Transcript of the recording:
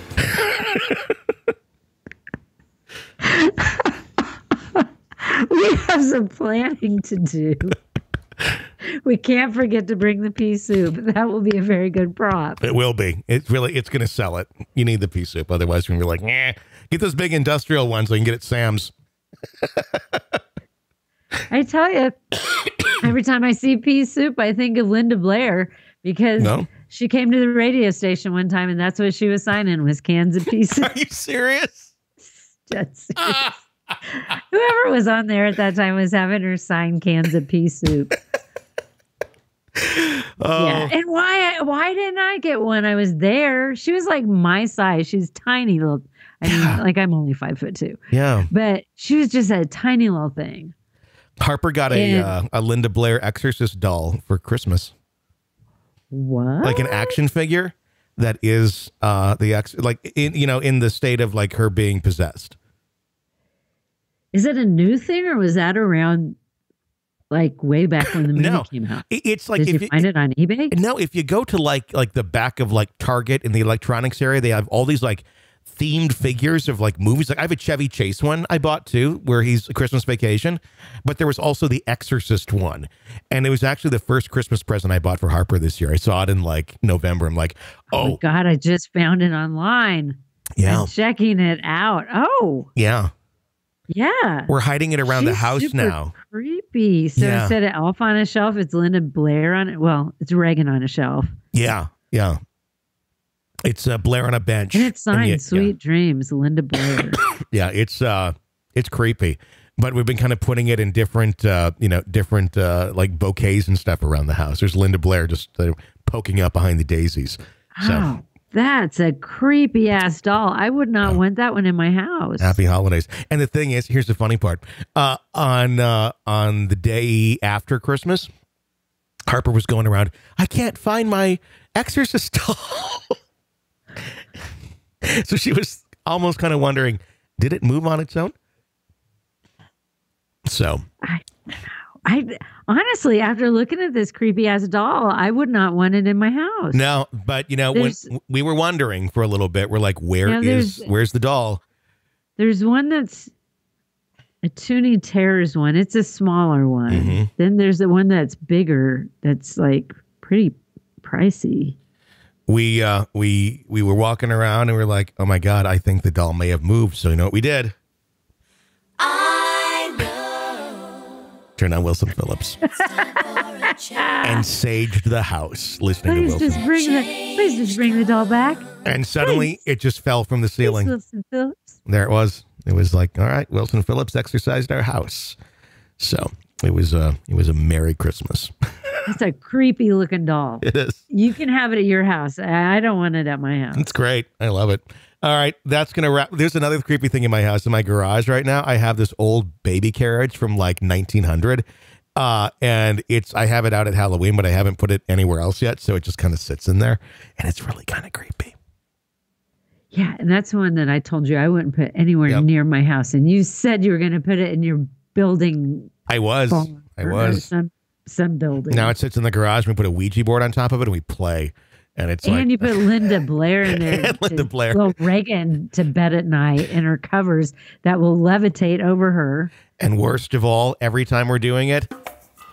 we have some planning to do. we can't forget to bring the pea soup. That will be a very good prop. It will be. It's really it's going to sell it. You need the pea soup, otherwise you're going to be like, eh. Get those big industrial ones so you can get it Sam's. I tell you, every time I see pea soup, I think of Linda Blair because No? she came to the radio station one time and that's what she was signing was cans of pea soup. Are you serious? Dead serious. Whoever was on there at that time was having her sign cans of pea soup. Oh, Yeah, and why why didn't I get one? I was there. She was like my size. She's tiny little. I mean, Yeah. like I'm only five foot two, yeah. but she was just a tiny little thing. Harper got a uh, a Linda Blair exorcist doll for Christmas, What? like an action figure that is uh the ex like in you know in the state of like her being possessed. Is it a new thing or was that around like way back when the movie No. came out? It's like Did if you you, find it on eBay? No, if you go to like like the back of like Target in the electronics area, they have all these like themed figures of like movies. Like I have a Chevy Chase one I bought too, where he's a Christmas vacation. But there was also the Exorcist one, and it was actually the first Christmas present I bought for Harper this year. I saw it in like November. I'm like, Oh, my oh God, I just found it online. yeah, I'm checking it out. Oh, yeah. Yeah. We're hiding it around the house now. Creepy. So Yeah. instead of Elf on a shelf, it's Linda Blair on it. Well, it's Regan on a shelf. Yeah, yeah. It's uh, Blair on a bench. And it's signed yeah, Sweet Dreams, Linda Blair. Yeah, it's uh it's creepy. But we've been kind of putting it in different uh, you know, different uh like bouquets and stuff around the house. There's Linda Blair just uh, poking up behind the daisies. So Wow. That's a creepy ass doll. I would not want that one in my house. happy holidays. And the thing is, here's the funny part. Uh on uh on the day after Christmas, Harper was going around, I can't find my exorcist doll. so she was almost kind of wondering, did it move on its own? So I honestly, after looking at this creepy ass doll, I would not want it in my house. No, but you know, when we were wondering for a little bit, we're like, where Yeah, is where's the doll? There's one that's a Toony Terrors one. It's a smaller one. Mhm. Then there's the one that's bigger. That's like pretty pricey. We uh we we were walking around and we're like, oh my god, I think the doll may have moved. So you know what we did? Turn on Wilson Phillips a and saged the house listening to Please Wilson. just bring the please just bring the doll back. and suddenly it just fell from the Please, ceiling. Wilson Phillips. There it was. It was like, all right, Wilson Phillips exercised our house. So it was uh it was a Merry Christmas. It's a creepy looking doll. it is. You can have it at your house. I I don't want it at my house. It's great. I love it. All right, that's gonna wrap. There's another creepy thing in my house. In my garage right now, I have this old baby carriage from like 1900, uh, and it's I have it out at Halloween, but I haven't put it anywhere else yet, so it just kind of sits in there, and it's really kind of creepy. Yeah, and that's one that I told you I wouldn't put anywhere Yep. near my house. And you said you were going to put it in your building. I was, I was. some some building. Now it sits in the garage. We put a Ouija board on top of it, and we play, and it's and like you put Linda Blair in there. And Linda Blair. Go Regan to bed at night in her covers that will levitate over her. And worst of all, every time we're doing it,